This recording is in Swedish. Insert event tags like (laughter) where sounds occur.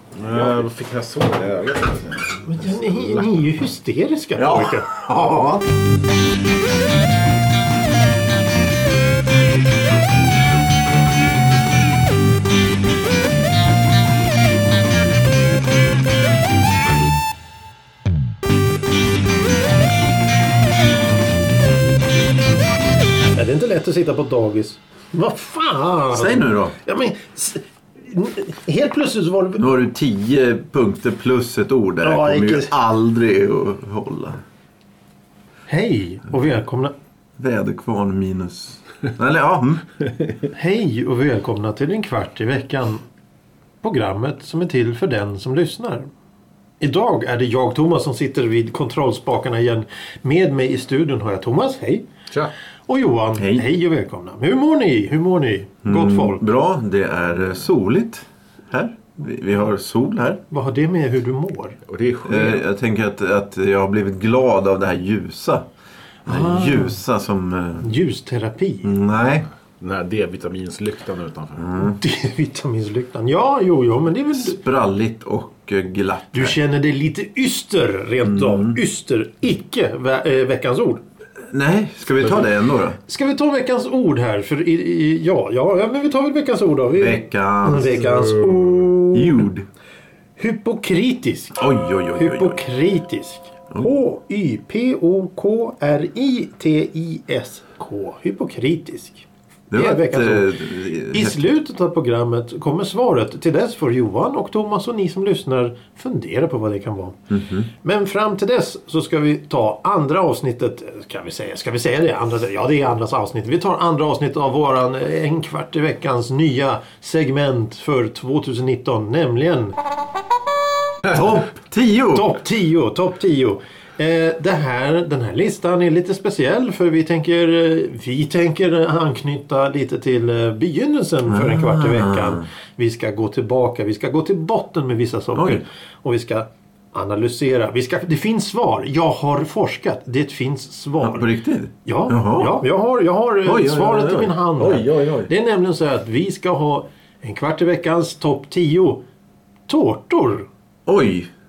Ja, då fick jag sår i ögat. Men ja, ni, ni är ju hysteriska pojkar. ja. Nej, det är inte lätt att sitta på ett dagis. Vad fan! Säg nu då. Ja, men, s- n- helt plötsligt så var det... Nu har du tio punkter plus ett ord där. Det Ja, kommer ju icke- aldrig att hålla. Hej och välkomna. Väderkvarn minus... Eller ja. mm. Hej och välkomna till en kvart i veckan. Programmet som är till för den som lyssnar. Idag är det jag, Thomas, som sitter vid kontrollspakarna igen. Med mig i studion har jag Thomas, hej. Tja. Och Johan, Hej. Mm. och välkomna. Hur mår ni? Hur mår ni? Gott folk. Bra, det är eh, soligt här. Vi, vi har sol här. Vad har det med hur du mår? Och det är Eh, skönt. jag tänker att, att jag har blivit glad av det här ljusa. Det här Ah. ljusa som... eh, Ljusterapi? Mm. (laughs) Nej. Den här D-vitaminslyktan utanför. D-vitaminslyktan? Ja, jo, jo, men det är väl... Spralligt och eh, glatt. Du känner dig lite yster rent av. Mm. Yster. Icke vä- eh, veckans ord. Nej, ska vi ta det ändå då? Ska vi ta veckans ord här? För i, i, ja, ja, ja, men vi tar väl veckans ord då. Vi, Mm, Veckans veckans Oh. ord. ljud. Hypokritisk. Oj, oj, oj. oj, oj. Hypokritisk. H-Y-P-O-K-R-I-T-I-S-K. Hypokritisk. Det Det var är veckans ett, ord. eh, I häftigt. slutet av programmet kommer svaret. Till dess får Johan och Thomas och ni som lyssnar fundera på vad det kan vara. Men fram till dess så ska vi ta andra avsnittet. Kan vi säga, ska vi säga det? Andra, ja, det är andras avsnitt. Vi tar andra avsnitt av våran eh, en kvart i veckans nya segment för 2019. Nämligen Topp 10! Topp 10, topp 10. Eh, det här, den här listan är lite speciell för vi tänker, eh, vi tänker anknyta lite till eh, begynnelsen för en Ah. kvart i veckan. Vi ska gå tillbaka, vi ska gå till botten med vissa saker. Oj. Och vi ska analysera. Vi ska, det finns svar. Jag har forskat. Det finns svar. På riktigt? Ja, Jaha. ja jag har, jag har eh, Oj, oj, svaret oj, oj. i min hand. här. Oj, oj, oj. Det är nämligen så att vi ska ha en kvart i veckans topp 10 tårtor Oj!